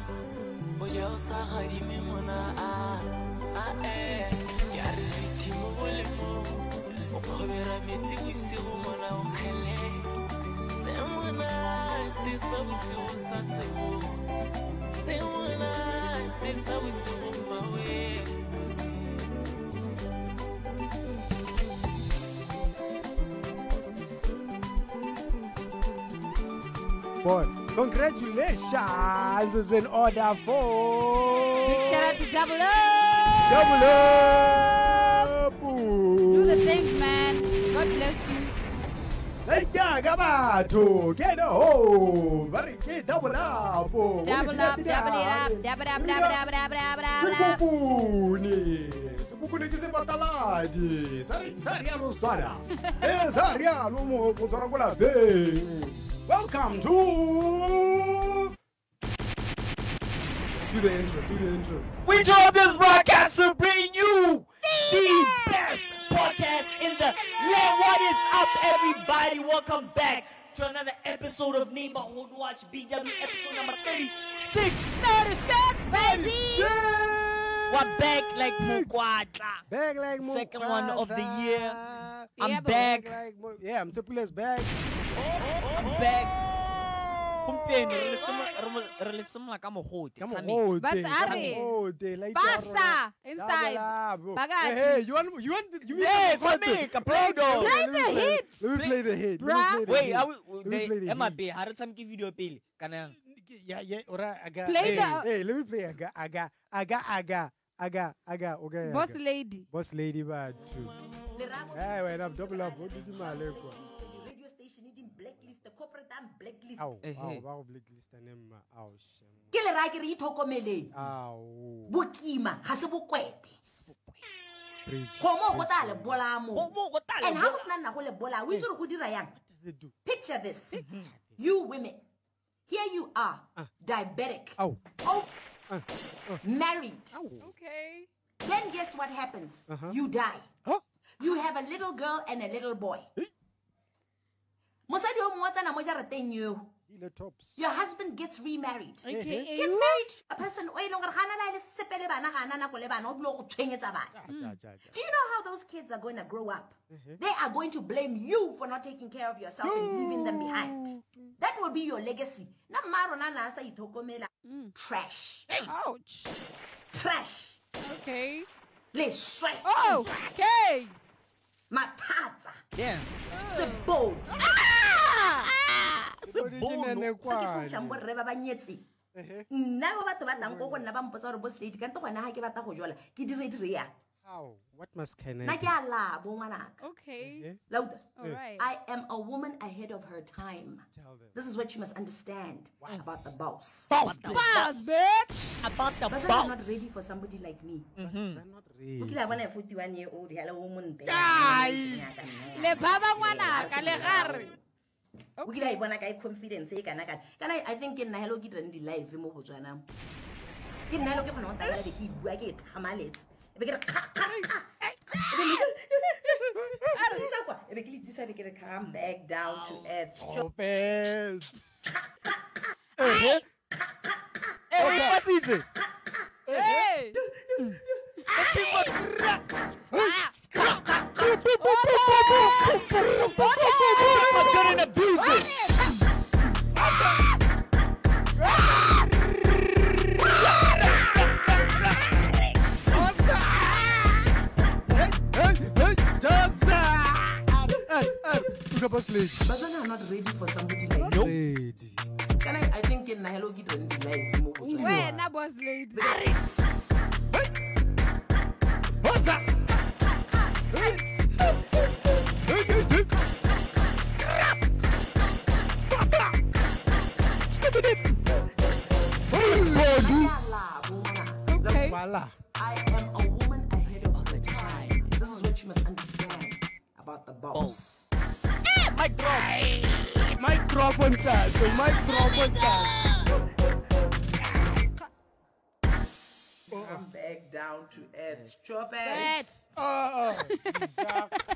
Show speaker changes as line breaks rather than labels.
o ya o sa gadime mona a e. ae ya re dithi mo bolemo o kgobera metsi bosigo mona o kgele se monate sa bosigo sa sebo se monate sa bosigo mawe
boy. Congratulations is in order for
Big shout out to Double O.
double up.
Do the things, man. God bless you.
Let's go, batho get home. Very good, double up.
Double up, double it up, double it up, double it up, double it up, double it up.
Sekupune, sekupune ke sepataladi, sa re- sa rialo Setswana. Eh, sa rialo mo- mo Tswana ko lapeng. Welcome to. Do the intro, do the intro.
We drove this broadcast to bring you the best podcast in the land. What is up, everybody? Welcome back to another episode of Neighborhood Watch BW, episode number 36.
baby.
We're back like Mukwatla.
Back like
Second one of the
Mufasa.
year. I'm
Yeah, but-
back.
Like Mu- yeah, I'm Sepule's back.
I'm back. Gompieno re le simo- re mo- re le simola ka mogote.
Come on, oh,
Tshameka.
hold
But
it,
are-
come hold it, like
Basa,
that, right?
inside.
Double up.
Bagati.
Hey, hey, you want you want the- you mean
Hey,
the content?
Tamika, play dog.
Play
Let
the
me play-
hits.
Let me play the hit. Let me play
Bruh.
the
Wait,
hit.
are we,
Let me play the
they, Emma
hit.
Bay, ha re tshameke video pele kana yang?
Yeah, yeah, or I- I got-
Play
hey,
the-
Hey, let me play aga aga aga aga aga aga okay.
Boss
aga.
lady.
Boss lady bad too. Hey, wait up, double up. What did you maleko?
radio station e ding blacklist the corporate ang blacklist
Ow,
Eh,
ow,
hey.
ba go blacklist anemma. Ow, shame.
ke le raya ke re ithokomeleng
Ow.
bokima ga se bokwete
Preach.
kgomo go tla lebolaa
Kgomo go tla
and ga go
lebola-
sena nna go lebolaa o itse gore go dira yang
What does it do?
picture this you women here you are diabetic
Ow.
oh, married
Okay.
then guess what happens you die
Huh?
you have a little girl and a little boy
Hey.
mosadi o mongwe o tsena mo jarateng eo
Ile tops.
your husband gets remarried
AKA
gets
you.
married to a person o e leng gore ga a na le a le sepe le bana ga a na nako le bana o bile go tshwenyetsa bana
Ah, ja, ja, ja.
do you know how those kids are going to grow up they are going to blame you for not taking care of yourself and leaving them behind that will be your legacy na mma rona na a sa ithokomela trash
Ouch.
trash
Okay.
leswe
Oh, okay.
mathatsa
Damn.
sebodi
Ah!
Sebodi ke
Sebono.
so ke
nenekwane.
tlotšang borre ba ba nyetseng
Ehe.
nna ba batho ba tlang ko go nna ba mpotsa gore bo sladi kante gona ga ke batla go jola ke dire dire yang
How? What must can I
nna
do?
ke a labo ngwanaka
Okay.
lauta
All
Mm.
right.
i am a woman ahead of her time
Tell them.
this is what you must understand about the boss
Boss, boss,
bitch.
about the
but you are not
boss.
ready
Mm.
for somebody like me
They're not
o
real.
kile a bona forty one year old hela o montle
Le baba ngwanaka le gare.
o kile a e bona ka e confidence e kanakana kana i think ke nna hela o ke dirang di-live mo botswanamo ke nna hela o ke kgona go tabela be ke bua ke e tlhamaletse e be ke re kgakgakga E isa kwa e be ke le tsisa be ke re come back down to earth
Opens.
Hey,
What's it?
Hey.
good and abusive.
Ah!
Hey, hey, hey, just that. Hey, hey, look at us lady.
batswana are not ready for somebody like me.
Lady.
kana i think ke nna hela o ke dirang di-live mo botswana
Wena boss lady.
What's that? Hey, hey, hey, hey. Scrap. Papa. Skibidi. Hey,
Ke a labo ngwanaka.
Okay.
Mala.
I am a woman ahead of her time. This is what you must understand about the boss.
Microphone tato, microphone tato.
Come back down to
Eh.
earth. Chop
Bet.
Oh,